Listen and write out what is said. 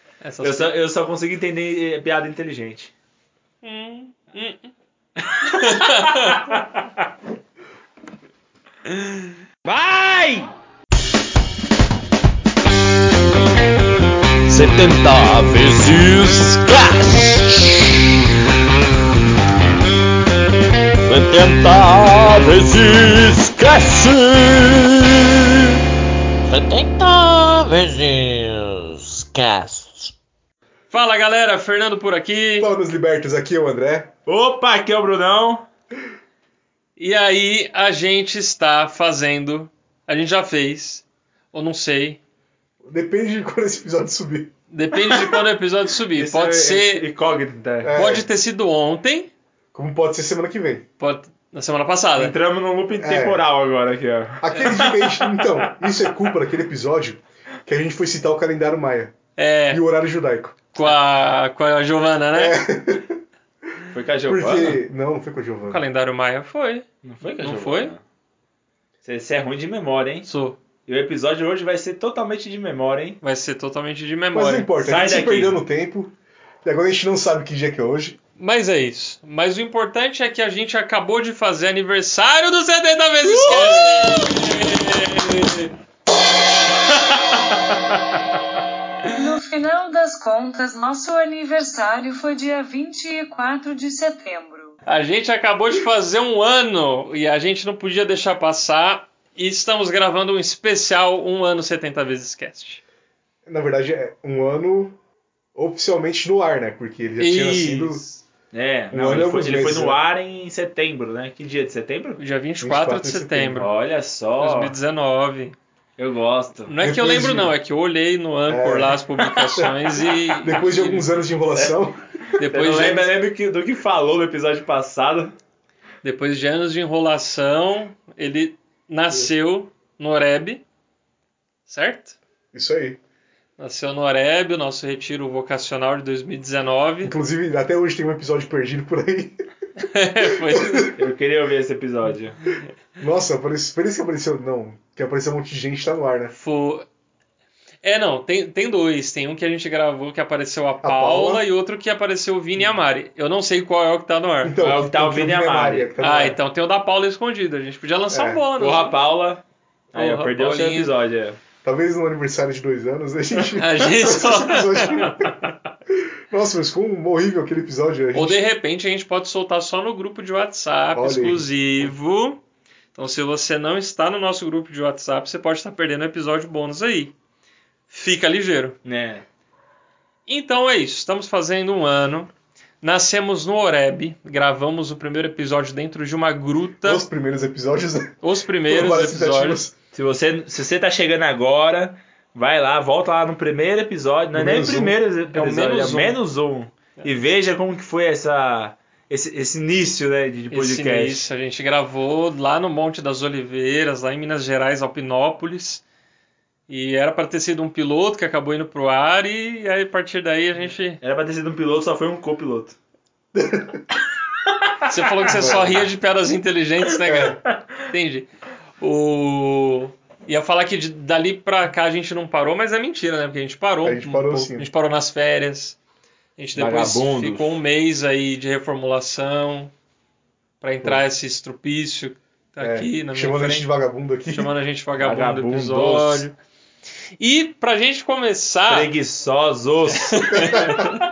Essas Eu É só, eu só consigo entender eh, piada inteligente. Hum, hum. Vai! 70 vezes Clash. 70 vezes Clash. 70 vezes Clash. Fala galera, Fernando por aqui. Paulo nos Libertos aqui, é o André. Opa, aqui é o Brunão. E aí a gente está fazendo, a gente já fez, ou não sei, Depende de quando esse episódio subir. depende de quando o episódio subir. Esse pode é- ser, esse Incógnito, né? É. pode ter sido ontem, Como pode ser semana que vem. pode na semana passada. Entramos num looping temporal agora aqui, ó. Aquele dia que a gente. Então, isso é culpa daquele episódio que a gente foi citar o calendário maia É, e o horário judaico. com a com a Giovana, né? Foi com a Giovana? Porque. Não, não foi com a Giovana. O calendário Maia foi. Não foi com a Não Giovana? Você, você é ruim de memória, hein? Sou. E o episódio hoje vai ser totalmente de memória, hein? Vai ser totalmente de Mas memória. não importa, Sai a gente daqui. se perdeu no tempo. E agora a gente não sabe que dia que é hoje. Mas é isso. Mas o importante é que a gente acabou de fazer aniversário do 70 vezes Cast. No final das contas, nosso aniversário foi dia 24 de setembro. A gente acabou de fazer um ano e a gente não podia deixar passar. E estamos gravando um especial Um Ano 70 Vezes Cast. Na verdade, é um ano oficialmente no ar, né? Porque ele já tinha nascido. Isso. É, Um não, ano e ele, foi, alguns ele foi meses, no né? ar em setembro, né? Que dia de setembro? Dia 24, 24 de de setembro. Olha só, 2019. eu gosto. Não é que eu Depois lembro, de- não, é que eu olhei no Anchor É. lá as publicações e. Depois de e alguns anos de enrolação, É. Depois depois eu não de- lembro, né? lembro que- do que falou no episódio passado. Depois de anos de enrolação, ele nasceu no Oreb, certo? isso aí. Nasceu no Oreb, o nosso retiro vocacional de 2019. Inclusive, até hoje tem um episódio perdido por aí. Foi- Eu queria ouvir esse episódio. Nossa, apareceu, feliz que apareceu. Não, que apareceu um monte de gente, tá no ar, né? foi- É, não, tem, tem dois. Tem um que a gente gravou que apareceu a, Paula, Paula. e outro que apareceu o Vini e a Mari. Eu não sei qual é o que tá no ar. Então, É o que tá então, ouvindo tem é a Vini Mari. Maria, que tá no ah, ar. então tem o da Paula escondido. A gente podia lançar É. um bônus. Porra, Paula. Aí, ó, Porra, perdeu o seu Paulinha. episódio. é. Talvez no aniversário de dois anos a gente. A gente só- Nossa, mas ficou um horrível aquele episódio. A Ou de gente... repente a gente pode soltar só no grupo de WhatsApp Olha aí. exclusivo. Então, se você não está no nosso grupo de WhatsApp, você pode estar perdendo um episódio bônus aí. Fica ligeiro. Né? Então é isso. Estamos fazendo um ano. Nascemos no Oreb. Gravamos o primeiro episódio dentro de uma gruta. Os primeiros episódios. né? Os Foram primeiros várias episódios. tentativas. Se você, se você tá chegando agora, vai lá, volta lá no primeiro episódio. Não é No nem o menos um. primeiro episódio, é o menos, menos um. um. E veja como que foi essa, esse, esse início né, de de Esse podcast. início, a gente gravou lá no Monte das Oliveiras, lá em Minas Gerais, Alpinópolis. E era para ter sido um piloto que acabou indo pro ar e aí, a partir daí a gente Era pra ter sido um piloto, só foi um copiloto. Você falou que você só ria de piadas inteligentes, né, cara? Entendi. O... Ia falar que de- dali pra cá a gente não parou, mas é mentira, né? Porque a gente parou. A gente parou, pouco. sim. A gente parou nas férias. A gente depois Vagabundos. ficou um mês aí de reformulação pra entrar esse estrupício que tá É, aqui na minha chamando a frente. gente de vagabundo aqui. Chamando a gente vagabundo, Vagabundos. do episódio. E pra gente começar... Preguiçosos.